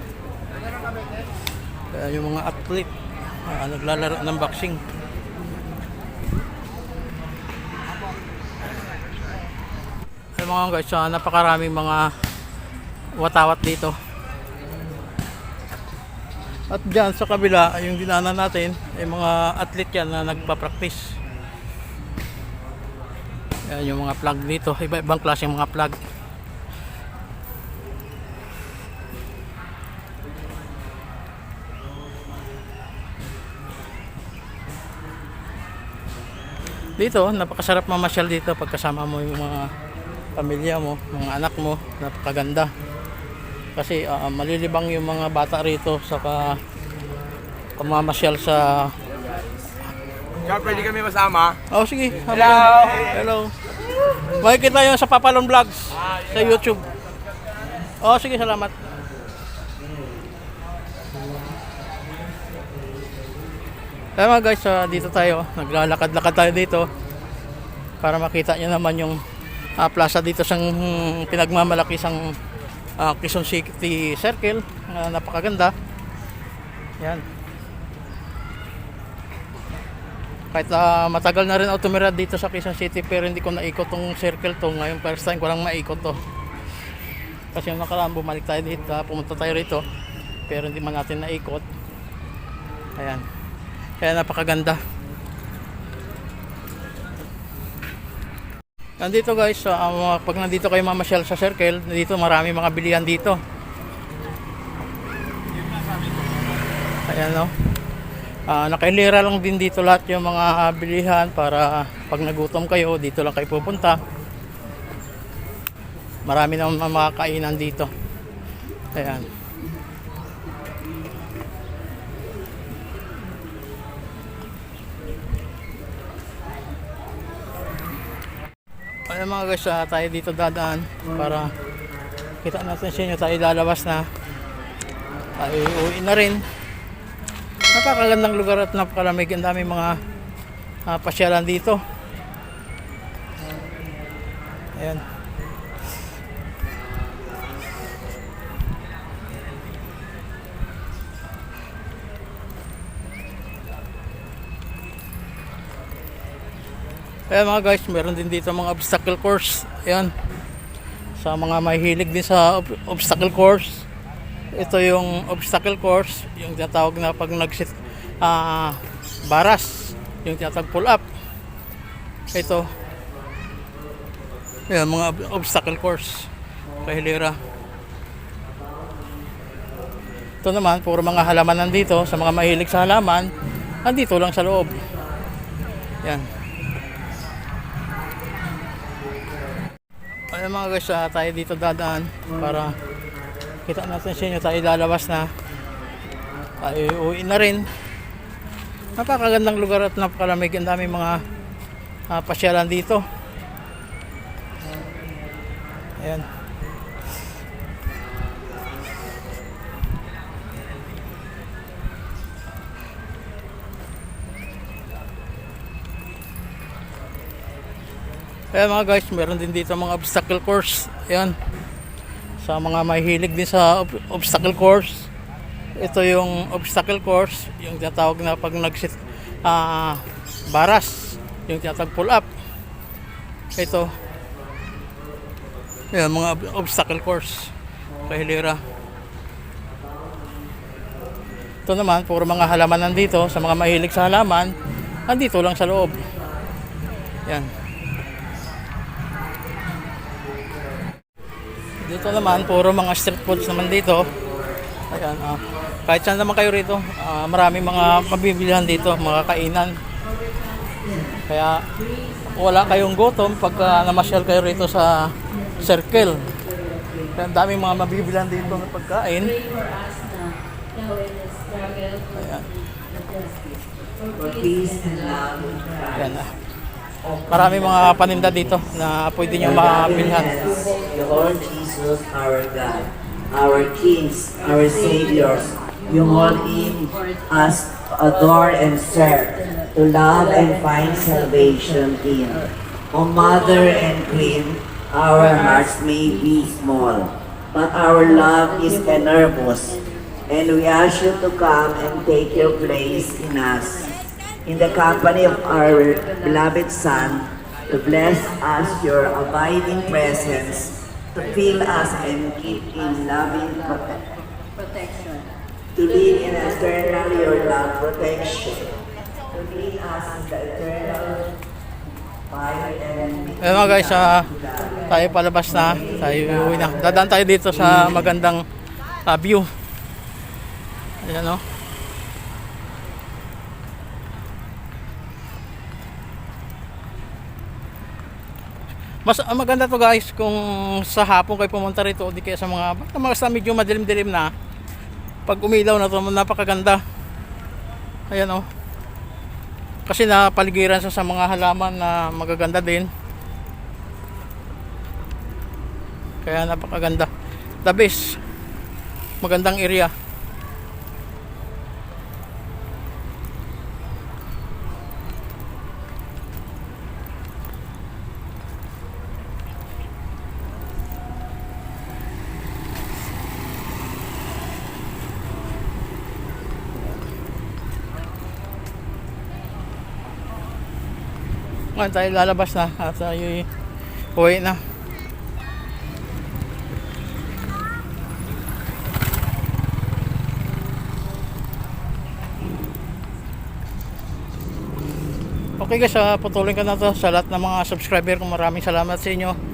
Kaya yung mga athlete ah, naglalaro ng boxing. Ay mga guys, ah, napakaraming mga watawat dito. At dyan sa kabila, yung dinaanan natin, ay mga athlete yan na nagpa-practice. Yan yung mga plug dito, iba-ibang klase mga plug. Dito, napakasarap mamasyal dito pagkasama mo yung mga pamilya mo, mga anak mo, napakaganda. Kasi ah, malilibang yung mga bata rito saka pamamasyal sa Kaya pwede kami masama. Oh, sige. Hello. Hello. Makikita yun sa Papalon Vlogs sa YouTube. Oh, sige. Salamat. Mga guys, ah, dito tayo. Naglalakad-lakad tayo dito para makita nyo naman yung ah, plaza dito sa pinagmamalaki sang ah, Quezon City Circle. Ah, napakaganda. Yan. Kahit ah, matagal na rin ako tumira dito sa Quezon City pero hindi ko naikot tong circle to. Ngayon first time ko lang maikot to. Kasi yung nakaraan bumalik tayo dito, ah, pumunta tayo rito. Pero hindi man natin naikot. Ayan. Kaya napakaganda. Nandito guys, mga- pag nandito kayo mamasyal sa circle, dito marami mga bilihan dito. Ayan no. Ah, nakailira lang din dito lahat yung mga bilihan para pag nagutom kayo, dito lang kayo pupunta. Marami naman mga kainan dito. Ayan. Ayan mga guys, ah, tayo dito dadaan para kita natin sa inyo tayo lalabas na tayo uuwi na rin napakagandang lugar at napakalamig ang dami mga ah, pasyalan dito ayan Ayan mga guys, meron din dito mga obstacle course. Ayan. Sa mga mahilig din sa ob- obstacle course ito yung obstacle course, yung tinatawag na pag nagsit uh, baras, yung tinatawag pull up. Ito. Yan, mga obstacle course. Kahilira. Ito naman, puro mga halaman nandito. Sa mga mahilig sa halaman, andito lang sa loob. Yan. Ayan mga guys, uh, tayo dito dadaan para kita natin sa inyo. Tayo lalabas na. Tayo uuwi na rin. Napakagandang lugar at napakalamig. Ang dami mga ah, pasyalan dito. Ayan. Kaya mga guys, meron din dito mga obstacle course. Ayan. Sa mga mahilig din sa ob- obstacle course. Ito yung obstacle course, yung tinatawag na pag nagsit ah baras, yung tinatawag pull up. Ito. Ayan, mga ob- obstacle course. Kahilira. Ito naman, puro mga halaman nandito. Sa mga mahilig sa halaman, nandito lang sa loob. Yan. Dito naman, puro mga street foods naman dito. Ayan, ah. kahit saan naman kayo rito, ah, maraming mga mabibilihan dito, mga kainan. Kaya wala kayong gutom pagka namasyal kayo rito sa circle. Kaya ang daming mga mabibilihan dito ng pagkain. Ayan, ayan ah. Maraming mga paninda dito na pwede nyo mabilhan. The Lord Jesus, our God, our kings, our saviors, you all in us adore and serve, to love and find salvation in. O Mother and Queen, our hearts may be small, but our love is enormous, and we ask you to come and take your place in us in the company of our beloved Son, to bless us your abiding presence, to fill us and keep in loving prote- Protection. to lead in eternal your love protection, to lead us in the eternal Ayan mga guys, ah, tayo palabas na. Tayo uuwi na. Dadaan tayo dito sa magandang ah, view. Ayan o. Mas ah, maganda to guys kung sa hapon kayo pumunta rito o di kaya sa mga basta mga sa medyo madilim-dilim na pag umilaw na to napakaganda. Ayan o kasi napaligiran sa sa mga halaman na magaganda din. Kaya napakaganda. The best. Magandang area Ngayon tayo lalabas na at tayo uwi na. Okay guys, uh, patuloy ka na to sa lahat ng mga subscriber ko. Maraming salamat sa inyo.